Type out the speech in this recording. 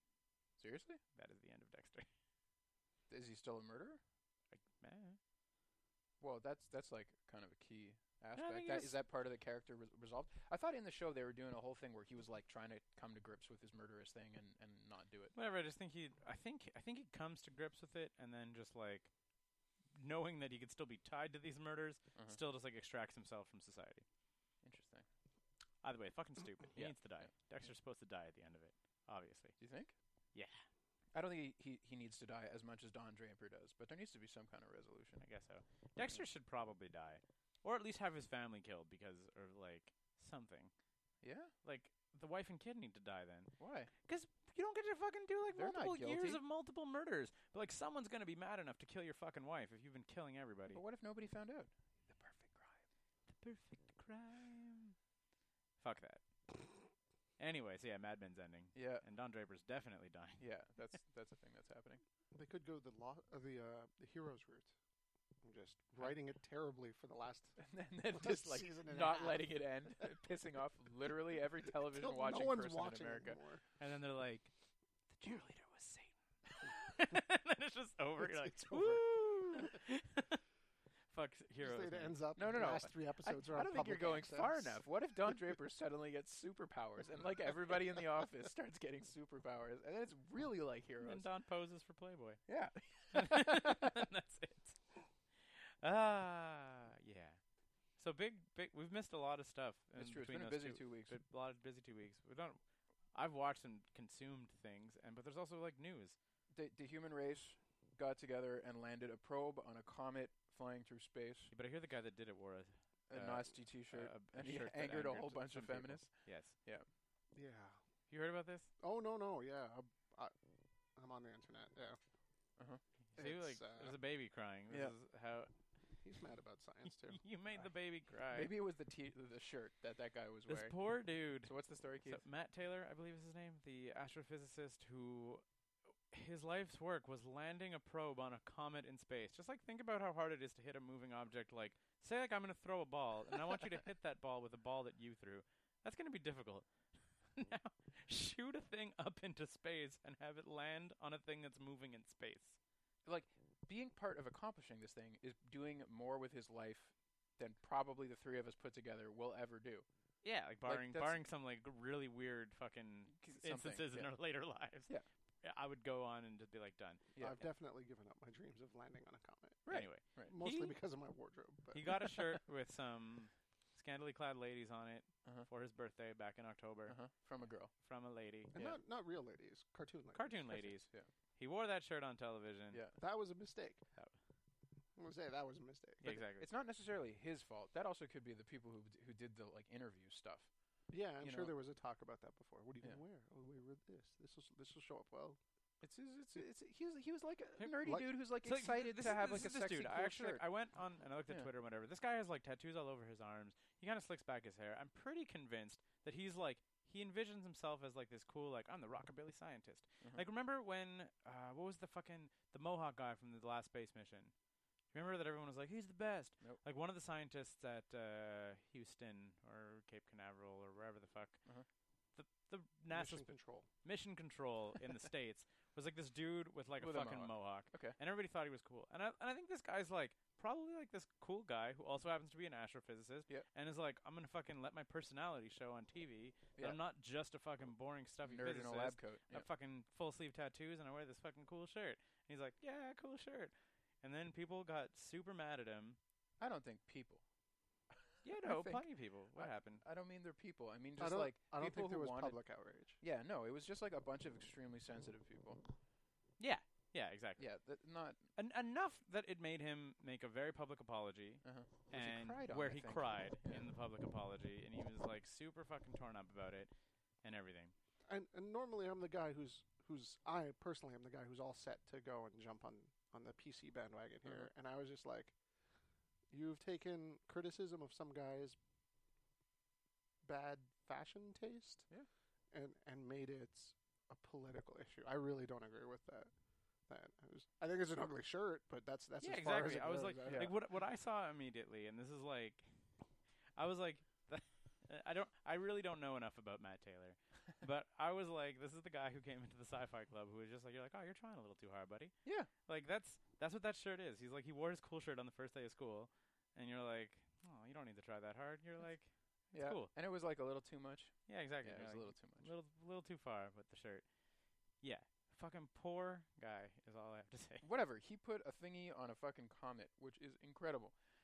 seriously? That is the end of Dexter. Is he still a murderer? like, meh. Well, that's that's like kind of a key think it aspect. That, is- is that part of the character res- resolved? I thought in the show they were doing a whole thing where he was like trying to come to grips with his murderous thing and, and not do it. whatever. I just think he, I think, I think he comes to grips with it, and then just like knowing that he could still be tied to these murders, Uh-huh. still just like extracts himself from society. Interesting. Either way, fucking stupid. He Yeah, needs to die. Dexter's supposed to die at the end of it, obviously. Do you think? Yeah. I don't think he, he, he needs to die as much as Don Draper does, but there needs to be some kind of resolution. I guess so. Dexter should probably die, or at least have his family killed because, or like something. Yeah? Like the wife and kid need to die then. Why? Because you don't get to fucking do like They're not multiple years of guilty. multiple murders. But like someone's gonna be mad enough to kill your fucking wife if you've been killing everybody. But what if nobody found out? The perfect The crime. perfect crime. Fuck that. Anyways, yeah, Mad Men's ending, Yeah. and Don Draper's definitely dying. Yeah, that's that's a thing that's happening. They could go the lo- uh, the uh, the hero's route, I'm just writing it terribly for the last and then, then Last just like season and a not half. letting it end, pissing off literally every television till watching no one's person in watching America. anymore. And then they're like, the cheerleader was Satan. and then it's just over. You're like, It's- it's over. woo! Fuck Just heroes. the way it man. ends up. No, and no, the no. Last three I, episodes are I on don't think you're public going far access. enough. What if Don Draper suddenly gets superpowers and like everybody in the office starts getting superpowers and then it's really And like heroes? then Don poses for Playboy. yeah. and that's it. Ah, yeah. So big, big. We've missed a lot of stuff. in It's true. It's Between been a those busy two weeks. Been a lot of busy two weeks. We don't. I've watched and consumed things, and but there's also like news. The, the human race got together and landed a probe on a comet flying through space. But I hear the guy that did it wore a, A Uh, Nazi T-shirt. a- a and he shirt that angered a whole s- bunch some of people. feminists. Yes. Yeah. You heard about this? Oh no, no. Yeah. I, I, I'm on the internet. Yeah. Uh-huh. See, like, It's, uh, there's a baby crying. This yeah. is how He's mad about science too. you made the baby cry. Maybe it was the t- the shirt that that guy was this wearing. poor dude. So what's the story, Keith? So Matt Taylor, I believe is his name, the astrophysicist who his life's work was landing a probe on a comet in space. Just like think about how hard it is to hit a moving object like say like I'm going to throw a ball and I want you to hit that ball with a ball that you threw. That's going to be difficult. now shoot a thing up into space and have it land on a thing that's moving in space. like being part of accomplishing this thing is doing more with his life than probably the three of us put together will ever do. Yeah, like barring that's- barring some like really weird fucking K- something, instances in yeah. our later lives. Yeah. Yeah, I would go on and just be like done. Yeah. I've definitely given up my dreams of landing on a comet, Right. Anyway, mostly He- because of my wardrobe. But he got a shirt with some scantily clad ladies on it Uh-huh. for his birthday back in October Uh-huh. From a girl. from a lady, and yeah. not not real ladies, cartoon ladies. cartoon ladies. Yeah. He wore that shirt on television. Yeah. That was a mistake. That- I'm gonna say that was a mistake. Yeah, exactly. It's not necessarily his fault. That also could be the people who d- who did the like interview stuff. Yeah, I'm you sure know. there was a talk about that before. What are you Yeah. gonna wear? Oh, we wear this. This will this will show up well. It's it's it's, he was he was like a Yep. nerdy Like- dude who's like So, like, excited this to is- have this like a is this sexy dude. cool I actually, shirt. I went on and I looked at Yeah. Twitter and whatever. This guy has like tattoos all over his arms. He kind of slicks back his hair. I'm pretty convinced that he's like he envisions himself as like this cool like I'm the rockabilly scientist. Mhm. Like remember when uh, what was the fucking the Mohawk guy from the last space mission? Remember that everyone was like he's the best. Nope. Like one of the scientists at uh, Houston or Cape Canaveral or wherever the fuck. Uh-huh. The the NASA Mission sp- control. mission control in the states was like this dude with like With a a fucking mohawk. mohawk. Okay. And everybody thought he was cool. And I and I think this guy's like probably like this cool guy who also happens to be an astrophysicist Yep. and is like I'm going to fucking let my personality show on TV that Yeah. I'm not just a fucking boring stuffy Nerd in physicist. a lab coat. I have fucking full sleeve tattoos and I wear this fucking cool shirt. And he's like, "Yeah, cool shirt." And then people got super mad at him. I don't think people. You I know, think- plenty of people. What happened? I don't mean they're people. I mean I just don't, like I don't people think there who was wanted. public outrage. Yeah, no, it was just like a bunch of extremely sensitive people. Yeah, exactly. Yeah, that not En- enough that it made him make a very public apology. uh-huh. Which he and cried on, where I he think. cried Yeah. in the public apology, and he was like super fucking torn up about it and everything. And and normally I'm the guy who's who's I personally am the guy who's all set to go and jump on on the PC bandwagon here, Mm-hmm. and I was just like, you've taken criticism of some guy's bad fashion taste, Yeah. and and made it a political issue. I really don't agree with that. That I, was, I think it's an ugly shirt, but that's that's yeah, as far exactly. as it I was goes. Oh like, I- Yeah. like what what I saw immediately, and this is like, I was like, I don't, I really don't know enough about Matt Taylor, but I was like, this is the guy who came into the Sci-Fi Club who was just like, you're like, oh, you're trying a little too hard, buddy. Yeah. like that's that's what that shirt is. He's like, he wore his cool shirt on the first day of school, and you're like, oh, you don't need to try that hard. You're like, it's yeah. cool. And it was like a little too much. yeah, exactly. Yeah, You're like, it was a little too much. little little too far with the shirt. Yeah, fucking poor guy is all I have to say. Whatever. He put a thingy on a fucking comet, which is incredible.